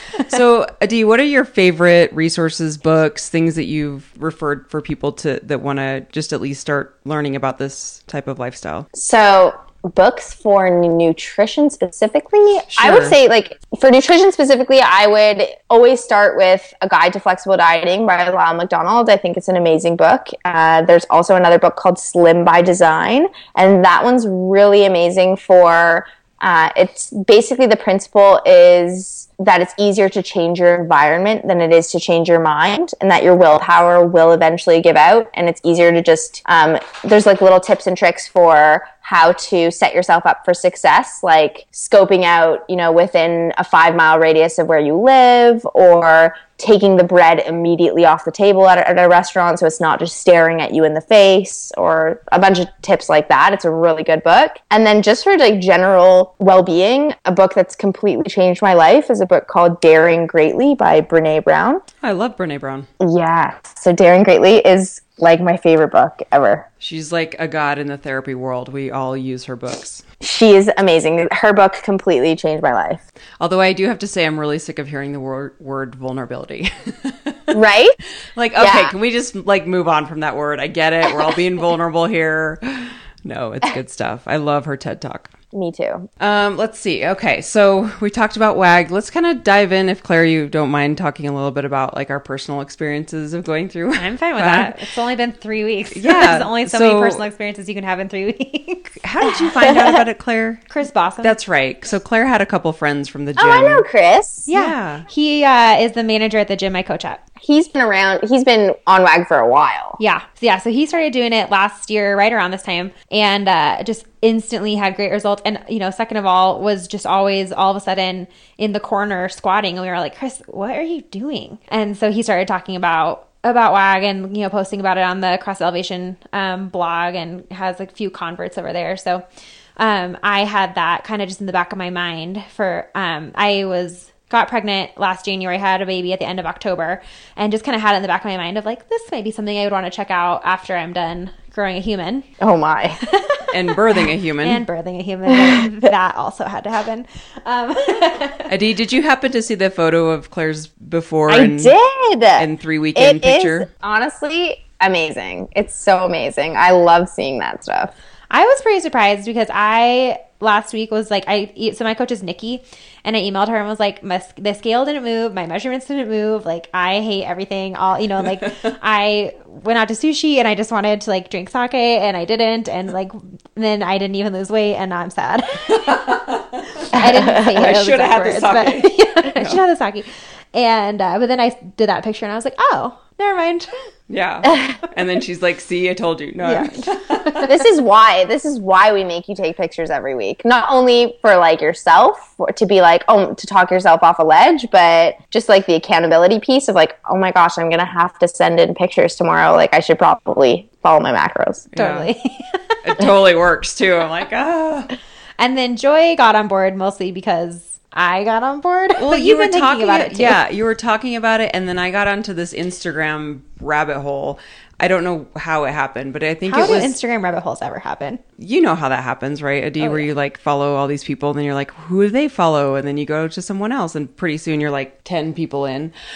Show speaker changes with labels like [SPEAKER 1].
[SPEAKER 1] So, Adee, what are your favorite resources, books, things that you've referred for people to that want to just at least start learning about this type of lifestyle?
[SPEAKER 2] So, books for nutrition specifically, I would say, like, for nutrition specifically, I would always start with A Guide to Flexible Dieting by Lyle McDonald. I think it's an amazing book. Uh, there's also another book called Slim by Design, and that one's really amazing for. Uh, it's basically the principle is that it's easier to change your environment than it is to change your mind, and that your willpower will eventually give out. And it's easier to just, um, there's like little tips and tricks for how to set yourself up for success, like scoping out, you know, within a five mile radius of where you live or taking the bread immediately off the table at a, at a, restaurant so it's not just staring at you in the face or a bunch of tips like that. It's a really good book. And then just for like general well-being a book that's completely changed my life is a book called daring greatly by brene brown.
[SPEAKER 1] I love brene brown.
[SPEAKER 2] Yeah. So daring greatly is like my favorite book ever
[SPEAKER 1] she's like a god in the therapy world we all use her books
[SPEAKER 2] she is amazing. Her book completely changed my life.
[SPEAKER 1] Although I do have to say, I'm really sick of hearing the word, word vulnerability.
[SPEAKER 2] right?
[SPEAKER 1] Like, okay, yeah. can we just like move on from that word? I get it. We're all being vulnerable here. No, it's good stuff. I love her TED talk.
[SPEAKER 2] Me too.
[SPEAKER 1] Um, let's see. Okay, so we talked about WAG. Let's kind of dive in, if Claire, you don't mind talking a little bit about like our personal experiences of going through.
[SPEAKER 3] I'm fine with WAG. that. It's only been three weeks. Yeah, there's only so, so, many personal experiences you can have in three weeks.
[SPEAKER 1] How did you find out about it, Claire?
[SPEAKER 3] Chris Bossum.
[SPEAKER 1] That's right. So Claire had a couple friends from the gym.
[SPEAKER 2] Oh, I know Chris.
[SPEAKER 3] Yeah, yeah. he uh, is the manager at the gym I coach at
[SPEAKER 2] he's been around he's been on wag for a while
[SPEAKER 3] yeah yeah so he started doing it last year right around this time and uh, just instantly had great results and you know second of all was just always all of a sudden in the corner squatting and we were like chris what are you doing and so he started talking about about WAG and you know posting about it on the Cross Elevation um, blog and has a few converts over there. So um, I had that kind of just in the back of my mind for um, I was got pregnant last January, had a baby at the end of October, and just kind of had it in the back of my mind of like, this might be something I would want to check out after I'm done growing a human.
[SPEAKER 2] Oh my.
[SPEAKER 1] and birthing a human.
[SPEAKER 3] and birthing a human. that also had to happen. Um,
[SPEAKER 1] Adee, did you happen to see the photo of Claire's before
[SPEAKER 2] I
[SPEAKER 1] and,
[SPEAKER 2] did.
[SPEAKER 1] and three weekend
[SPEAKER 2] it
[SPEAKER 1] picture?
[SPEAKER 2] Is, honestly, amazing. It's so amazing. I love seeing that stuff.
[SPEAKER 3] I was pretty surprised because I last week was like I so my coach is Nikki and I emailed her and was like my, the scale didn't move, my measurements didn't move, like I hate everything. All you know, like I went out to sushi and I just wanted to like drink sake and I didn't, and like then I didn't even lose weight and now I'm sad. I didn't say
[SPEAKER 1] I should have had the sake.
[SPEAKER 3] But, yeah, I should have the sake. And uh, but then I did that picture and I was like, oh, never mind.
[SPEAKER 1] Yeah. And then she's like, see, I told you. No. Yeah.
[SPEAKER 2] this is why. This is why we make you take pictures every week. Not only for like yourself to be like, oh, to talk yourself off a ledge, but just like the accountability piece of like, oh my gosh, I'm going to have to send in pictures tomorrow. Like I should probably follow my macros.
[SPEAKER 3] Totally.
[SPEAKER 1] it totally works too. I'm like, ah.
[SPEAKER 3] And then Joy got on board mostly because I got on board.
[SPEAKER 1] Well, you were talking about it. Too. Yeah, you were talking about it, and then I got onto this Instagram rabbit hole I don't know how it happened, but I think
[SPEAKER 3] how
[SPEAKER 1] it was
[SPEAKER 3] Instagram rabbit holes ever happen.
[SPEAKER 1] You know how that happens, right? Adee, oh, where yeah. you like follow all these people, and then you're like, who do they follow? And then you go to someone else, and pretty soon you're like ten people in.